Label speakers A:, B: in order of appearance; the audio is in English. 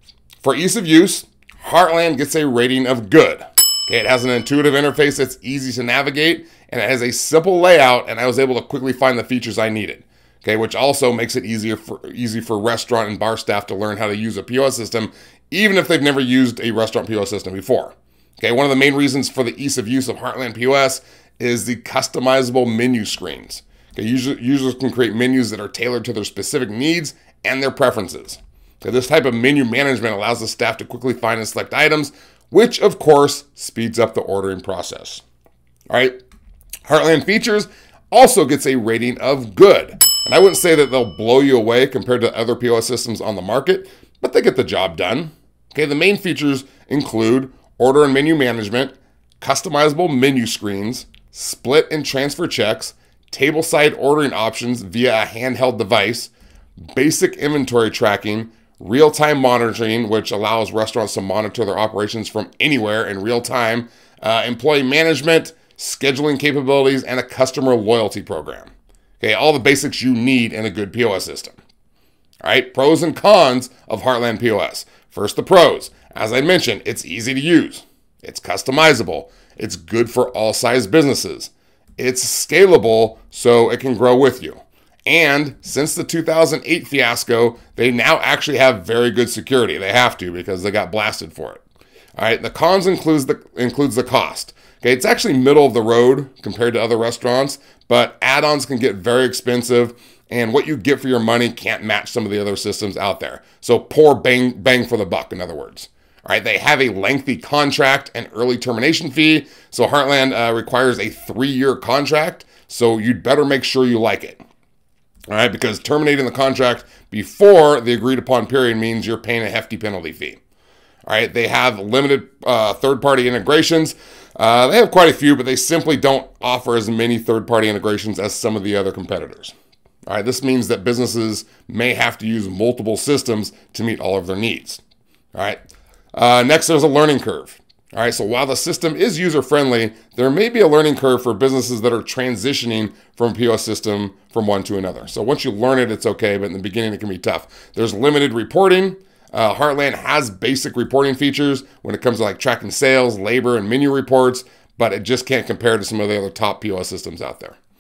A: for ease of use, Heartland gets a rating of good. Okay, it has an intuitive interface that's easy to navigate and it has a simple layout and I was able to quickly find the features I needed. Okay, which also makes it easier for easy for restaurant and bar staff to learn how to use a POS system even if they've never used a restaurant POS system before. Okay, one of the main reasons for the ease of use of Heartland POS is the customizable menu screens. Okay, users, users can create menus that are tailored to their specific needs and their preferences. Okay, this type of menu management allows the staff to quickly find and select items, which of course speeds up the ordering process. All right, Heartland Features also gets a rating of good. And I wouldn't say that they'll blow you away compared to other POS systems on the market, but they get the job done. Okay, the main features include order and menu management, customizable menu screens, split and transfer checks, table side ordering options via a handheld device, basic inventory tracking, real time monitoring, which allows restaurants to monitor their operations from anywhere in real time, uh, employee management, scheduling capabilities, and a customer loyalty program. Okay, all the basics you need in a good POS system. All right, pros and cons of Heartland POS. First, the pros. As I mentioned, it's easy to use, it's customizable, it's good for all size businesses, it's scalable so it can grow with you, And since the 2008 fiasco, they now actually have very good security. They have to because they got blasted for it. All right, the cons includes the includes the cost. Okay, it's actually middle of the road compared to other restaurants, but add-ons can get very expensive, and what you get for your money can't match some of the other systems out there. So poor bang bang for the buck, in other words. All right, they have a lengthy contract and early termination fee. So Heartland uh, requires a three-year contract. So you'd better make sure you like it. All right, because terminating the contract before the agreed upon period means you're paying a hefty penalty fee. All right, they have limited uh, third party integrations. Uh, they have quite a few, but they simply don't offer as many third party integrations as some of the other competitors. All right, this means that businesses may have to use multiple systems to meet all of their needs. All right, uh, next, there's a learning curve. All right, so while the system is user friendly, there may be a learning curve for businesses that are transitioning from POS system from one to another. So once you learn it, it's okay, but in the beginning, it can be tough. There's limited reporting. Uh, Heartland has basic reporting features when it comes to like tracking sales, labor, and menu reports, but it just can't compare to some of the other top POS systems out there.